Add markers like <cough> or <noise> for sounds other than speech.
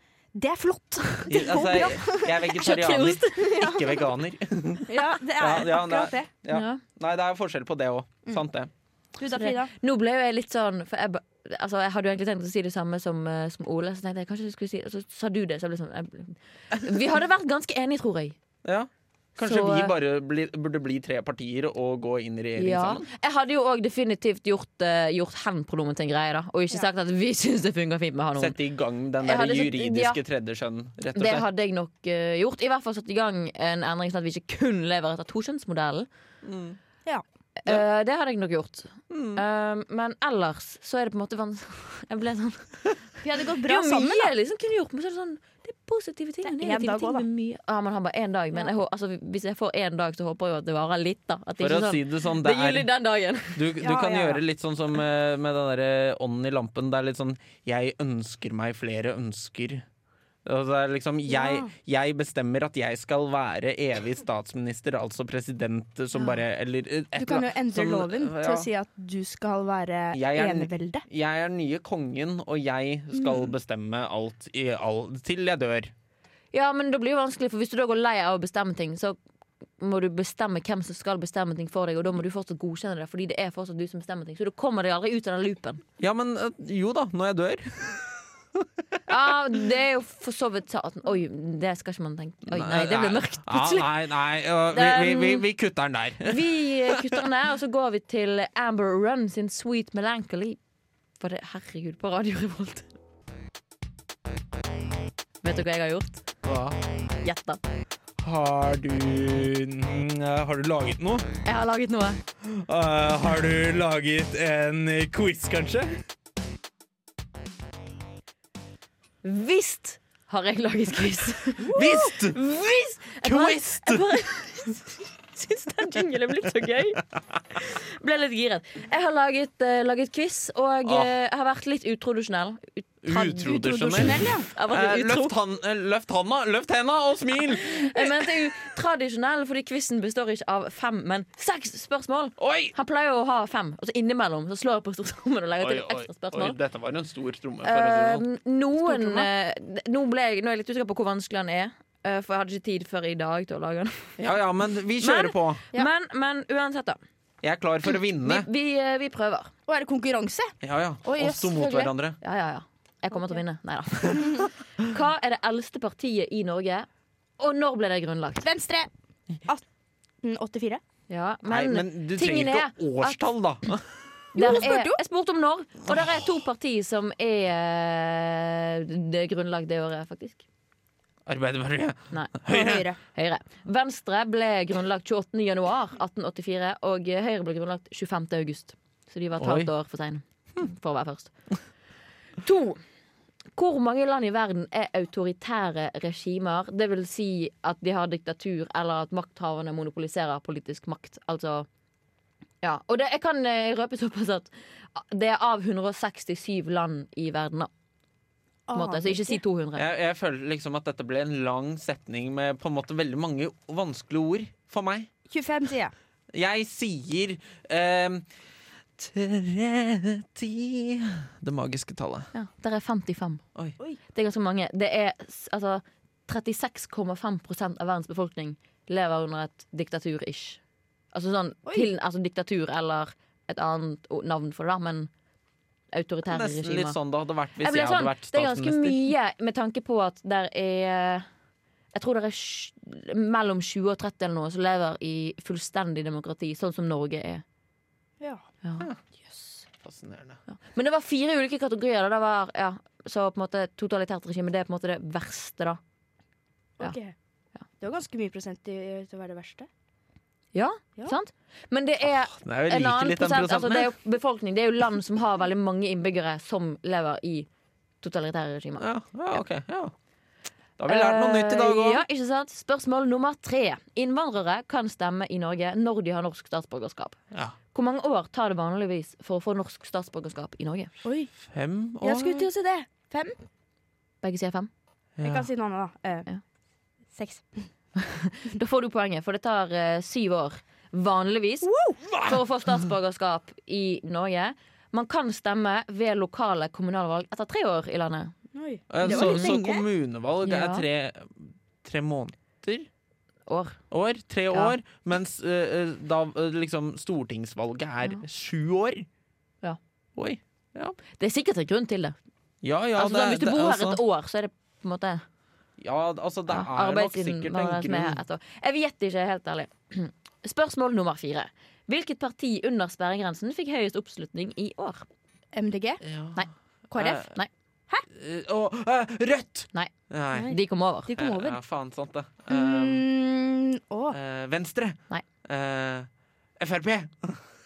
Det er flott! Det går Altså, bra. <laughs> jeg er vegetarianer, ikke veganer. Ja, det Ja, er ja, akkurat det. Ja. Ja. Nei, det er forskjell på det òg. Sant det. Du da, Frida? Nå ble jo jeg litt sånn For jeg, ba- altså, jeg hadde jo egentlig tenkt å si det samme som, eh, som Ole, så tenkte jeg kanskje du skulle si Og så sa du det, så jeg ble sånn jeg, ble- Vi hadde vært ganske enige, tror jeg. Ja. Så, Kanskje vi eh, bare bli, burde bli tre partier og gå inn i regjering Ja. sammen? Jeg hadde jo òg definitivt gjort, uh, gjort hen-pronomen til en greie, da. Og ikke sagt at vi <laughs> syns det fungerer fint med å ha noen. Sette i gang den Jeg der hadde sett- juridiske tredje skjønn, rett og Det slett. hadde jeg nok eh, gjort. I hvert fall satt i gang en endring sånn at vi ikke kun lever etter tokjønnsmodellen. Mm. Ja. Mm. Eh, <laughs> det hadde jeg nok gjort. Eh, men ellers så er det på en måte vanskelig Jeg ble sånn Vi hadde gått det er jo mye jeg liksom kunne gjort, men så er det sånn Det er positive ting. Det er og en negative dag ting også, da. med mye. Ja, man har bare én dag, men jeg, hå- altså, hvis jeg får én dag, så håper jeg jo at det varer litt, da. At det For ikke å er sånn si det sånn, Det det er jul er i den <laughs> dagen. Du, du Ja, kan ja, ja. gjøre litt sånn som eh, med den derre ånden i lampen. Det er litt sånn 'jeg ønsker meg flere ønsker'. Altså, det er liksom, jeg, jeg bestemmer at jeg skal være evig statsminister, altså president som bare Eller eh, et Du kan jo eller annet endre sånn, loven ja. til å si at du skal være Jeg er- enevelde. Jeg er den nye kongen, og jeg skal bestemme alt i all Til jeg dør. Ja, men det blir jo vanskelig, for hvis du da går lei av å bestemme ting, så må du bestemme hvem som skal bestemme ting for deg, og da må du fortsatt godkjenne det, fordi det er fortsatt du som bestemmer ting. Så du kommer deg aldri ut av den loopen. Ja, men eh, jo da, når jeg dør. Ja, det er jo for så vidt sant. Oi, det skal ikke man tenke Oi, nei, det ble mørkt Ja, plutselig. nei, nei, ja, vi, vi, vi, Den- vi kutter den der. <laughs> Vi eh, kutter den der, og så går vi til Amber Run sin Sweet Melancholy. For det, herregud, på Radio Revolt. Vet dere hva jeg har gjort? Ja. Gjett da. Har du mm, Har du laget noe? Jeg har laget noe. Eh, har du laget en quiz, kanskje? Visst har jeg laget quiz. Visst! Visst! Jeg bare- Quiz! Jeg bare <laughs> syns den jingelen er blitt så gøy. Ble litt giret. Jeg har laget, eh, laget quiz, og Ah. eh, jeg har vært litt utrodusjonell. Ut, Utrodisjonell. ja. jeg har Eh, vært litt utro. løft, han, eh, løft handa løft henda og smil! Jeg mente jo tradisjonell, fordi quizen består ikke av fem, men seks spørsmål. Oi! Han pleier å ha fem, og så innimellom så slår jeg på stortrommen og legger Oi, til oi, ekstra oi, spørsmål. dette var en stor tromme. For å si Eh, det sånn. noen eh, nå, ble jeg, nå er jeg litt usikker på hvor vanskelig han er, eh, for jeg hadde ikke tid før i dag til å lage den. Ja ja, men vi kjører Men- på. Ja. Men, men uansett, da. Jeg er klar for å Vi, vinne. vi, eh, vi prøver. Og er det konkurranse? Ja ja. Oi, Oss to jøss, mot selvfølgelig. hverandre. Ja, ja, ja. Jeg kommer til å vinne. Nei da. <laughs> Hva er det eldste partiet i Norge, og når ble det grunnlagt? Venstre. 1884. Ja, men, Nei, men du tingen trenger er ikke årstall, <laughs> da. Der hun spurte er, jo. jeg spurte om når, og der er to partier som er eh, det grunnlag det året, faktisk. Arbeiderpartiet. Nei. Høyre. Høyre. Venstre ble grunnlagt 28. januar 1884, og Høyre ble grunnlagt 25. august. Så de var et Oi. halvt år for seine for å være først. To. Hvor mange land i verden er autoritære regimer? Det vil si at de har diktatur, eller at makthaverne monopoliserer politisk makt. Altså Ja. Og det, jeg kan eh, røpe såpass at det er av 167 land i verden, da. På en måte. Ah, Så ikke si 200. Jeg, jeg føler liksom at dette ble en lang setning med på en måte veldig mange vanskelige ord for meg. 25, sier jeg. Jeg sier um, 30 Det magiske tallet. Ja, der er 55. Oi. Oi. Det er ganske mange. Det er s- altså 36,5 av verdens befolkning lever under et diktatur-ish. Altså sånn Oi. til, altså diktatur eller et annet o- navn for det, da, men autoritære Nesten litt regimer. sånn det hadde vært hvis Jeg jeg, ble sånn, hadde vært det er ganske statsminister. mye med tanke på at der er Jeg tror det er sj- mellom 20 og 30 eller noe som lever i fullstendig demokrati, sånn som Norge er. Ja. Ja. Hm. Fascinerende. Men det var fire ulike kategorier. Da. Det var, ja, så på en måte totalitært regime det er på en måte det verste, da. Ja. Ok. Det var ganske mye prosent i, til å være det verste. Ja, Ja. sant? Men det er Nei, Ah, jeg en liker annen litt den prosent. Altså, prosenten. det er jo befolkning. Det er jo land som har veldig mange innbyggere som lever i totalitære regimer. ja, ja, ok. Ja. Da har vi lært noe nytt i dag Eh, òg. Ja, ikke sant? Spørsmål nummer tre. Innvandrere kan stemme i Norge når de har norsk statsborgerskap. Ja. Hvor mange år tar det vanligvis for å få norsk statsborgerskap i Norge? Oi, Fem jeg år. skulle til å si det. Fem? Begge sier fem. Jeg Ja. kan si noe annet, da. Eh, Ja. Seks. Da får du poenget, for det tar eh, syv år vanligvis for å få statsborgerskap i Norge. Man kan stemme ved lokale kommunalvalg etter tre år i landet. Oi. Eh, Det Så, var litt så lenge. kommunevalg er Ja. tre, tre måneder? År. År, tre Ja. år, mens eh, eh, da eh, liksom stortingsvalget er Ja. sju år. Ja. Oi. Ja, Det er sikkert en grunn til det. ja, ja altså, sånn, hvis det- du det- bor her altså- et år, så er det på en måte Ja, altså det ja, er nok sikkert en arbeidsinnvandrere som er her grunn. et år. Jeg vet ikke, helt ærlig. <clears throat> Spørsmål nummer fire. Hvilket parti under sperregrensen fikk høyest oppslutning i år? MDG? Ja. Nei. KrF? Nei. Eh, Og eh, Rødt! Nei. Nei. Eh, De kom over. Eh, De kom over. Ja, faen sant det. Mm, å, Eh, eh, venstre. Nei. Eh, Frp.